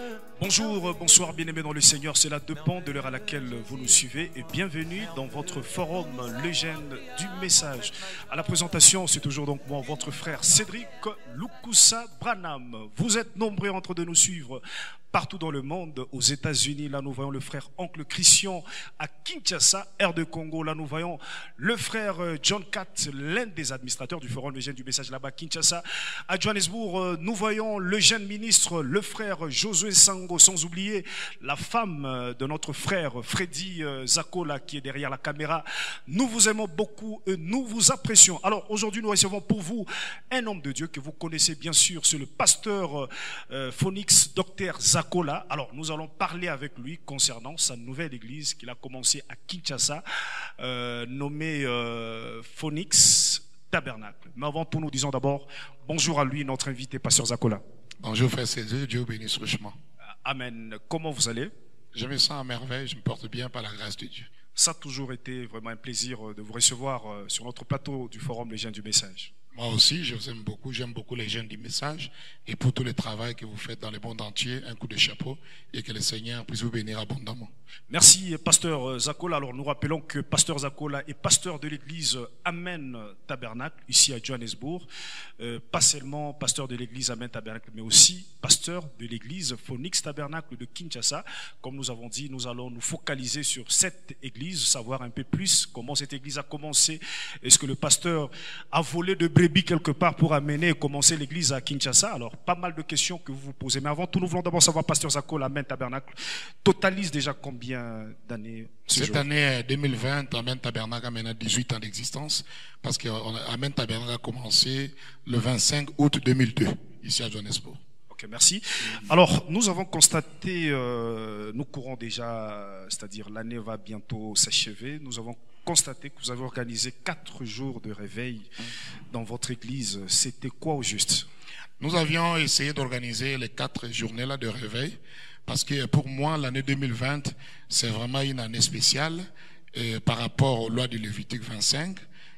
Bonjour, bonsoir, bien-aimés dans le Seigneur. C'est la deux pans de l'heure à laquelle vous nous suivez et bienvenue dans votre forum Légende du message. À la présentation, c'est toujours donc moi, votre frère Cédric Lukusa Branham. Vous êtes nombreux entre de nous suivre partout dans le monde. Aux États-Unis, là, nous voyons le frère Oncle Christian à Kinshasa, air de Congo. Là, nous voyons le frère euh, John Cat, l'un des administrateurs du Forum Légende du Message là-bas, Kinshasa. À Johannesburg, euh, nous voyons le jeune ministre, le frère Josué Sango, sans oublier la femme euh, de notre frère Freddy Zakola qui est derrière la caméra. Nous vous aimons beaucoup et nous vous apprécions. Alors, aujourd'hui, nous recevons pour vous un homme de Dieu que vous connaissez bien sûr, c'est le pasteur euh, Phonix, docteur Zakola. Alors, nous allons parler avec lui concernant sa nouvelle église qu'il a commencé à Kinshasa, euh, nommée euh, Phonix Tabernacle. Mais avant tout, nous disons d'abord bonjour à lui, notre invité, pasteur Zakola. Bonjour frère Césaire, Dieu bénisse richement. Amen. Comment vous allez? Je me sens à merveille, je me porte bien par la grâce de Dieu. Ça a toujours été vraiment un plaisir euh, de vous recevoir euh, sur notre plateau du Forum Les gens du Message. Moi aussi, je vous aime beaucoup, j'aime beaucoup les jeunes du message et pour tout le travail que vous faites dans le monde entier, un coup de chapeau et que le Seigneur puisse vous bénir abondamment. Merci, pasteur Zakola. Alors, nous rappelons que pasteur Zakola est pasteur de l'église Amen Tabernacle, ici à Johannesburg. Euh, pas seulement pasteur de l'église Amen Tabernacle, mais aussi pasteur de l'église Phonix Tabernacle de Kinshasa. Comme nous avons dit, nous allons nous focaliser sur cette église, savoir un peu plus comment cette église a commencé. Est-ce que le pasteur a volé de brebis quelque part pour amener et commencer l'église à Kinshasa? Alors, pas mal de questions que vous vous posez. Mais avant tout, nous voulons d'abord savoir, pasteur Zakola, Amen Tabernacle, totalise déjà combien d'années ce Cette jour? année euh, 2020, Amen Tabernacle a maintenant 18 ans d'existence parce que a- Amen Tabernacle a commencé le 25 août 2002 ici à Johannesburg. Ok, merci. Alors, nous avons constaté, euh, nous courons déjà, c'est-à-dire l'année va bientôt s'achever, nous avons constaté que vous avez organisé quatre jours de réveil dans votre église. C'était quoi au juste? Nous avions essayé d'organiser les quatre journées-là de réveil parce que pour moi, l'année 2020, c'est vraiment une année spéciale euh, par rapport aux lois du Lévitique 25